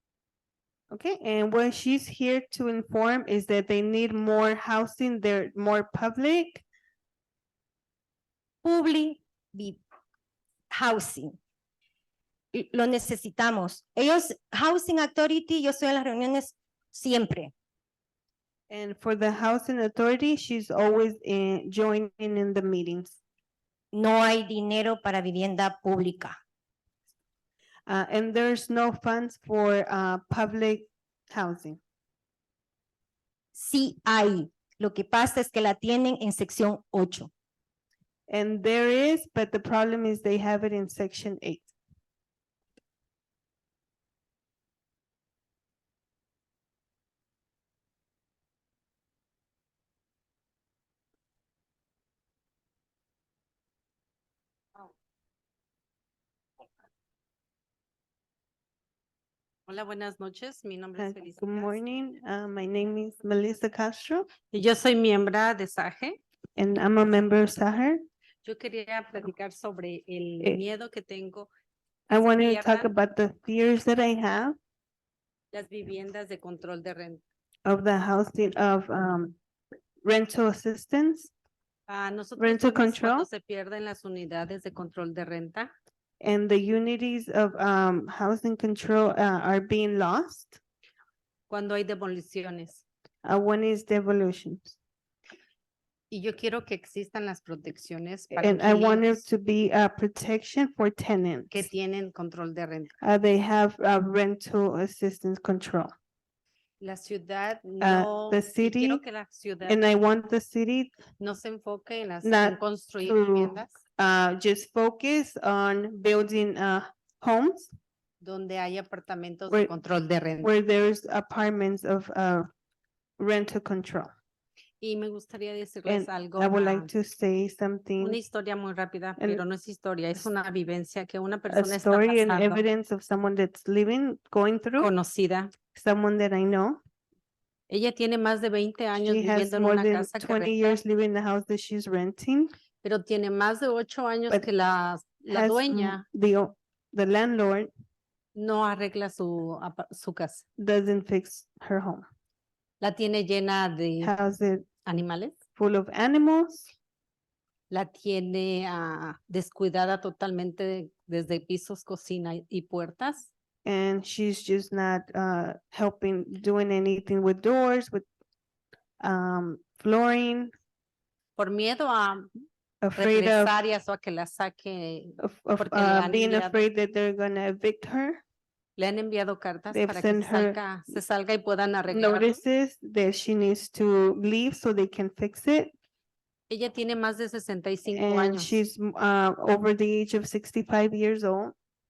Okay, and what she's here to inform is that they need more housing, they're more public, Public vi- housing. Y Lo necesitamos. Ellos, Housing Authority, yo estoy en las reuniones siempre. and for the housing authority, she's always in, joining in the meetings. No hay dinero para vivienda pública. Uh, and there's no funds for, uh, public housing. Sí hay. Lo que pasa es que la tienen en sección ocho. And there is, but the problem is they have it in section eight. Hola, buenas noches. Mi nombre Uh, es Felicia. Good morning, uh, my name is Melissa Castro, Y yo soy miembro de SAGE. and I'm a member of Sahar. Yo quería platicar sobre el Eh, miedo que tengo I Sí, wanted to talk ¿verdad? about the fears that I have las viviendas de control de renta. of the housing of, um, rental assistance. Ah, nosotros Rental vemos cuando control. se pierden las unidades de control de renta. and the unities of um housing control uh are being lost. Cuando hay demoliciones. Uh one is devolutions. Y yo quiero que existan las protecciones para And I want there inquilinos to be a protection for tenants. que tienen control de renta. Uh they have uh rental assistance control. La ciudad Ah, no. the y quiero city- que la ciudad And I want the city no se enfoque en las not en construir to- viviendas uh just focus on building uh homes donde hay apartamentos where- de control de renta. where there's apartments of uh rental control. Y me gustaría decirles And algo, I would ah, like to say una something, historia muy rápida, and pero no es historia, es s- una vivencia que una a persona está story and pasando, evidence of someone that's living, going through. conocida. someone that I know. Ella tiene más de 20 años She has viviendo en more una than casa que twenty renta, years living in the house that she's renting. pero tiene más de 8 años but que la, la has m- dueña The, o- the landlord no arregla su, apa- su casa. doesn't fix her home. La tiene llena de House is animales, full of animals. la tiene ah, descuidada totalmente desde pisos, cocina y- y puertas. And she's just not, uh, helping, doing anything with doors, with, um, flooring, Por miedo a afraid of, represalias o a que la saque of, of, porque le uh, han being enviado- afraid that they're gonna evict her. Le han enviado cartas They've para que sent her salga, se salga y puedan arreglarlo. Notices that she needs to leave so they can fix it. Ella tiene más de 65 And años. she's m- uh, over the age of sixty-five years old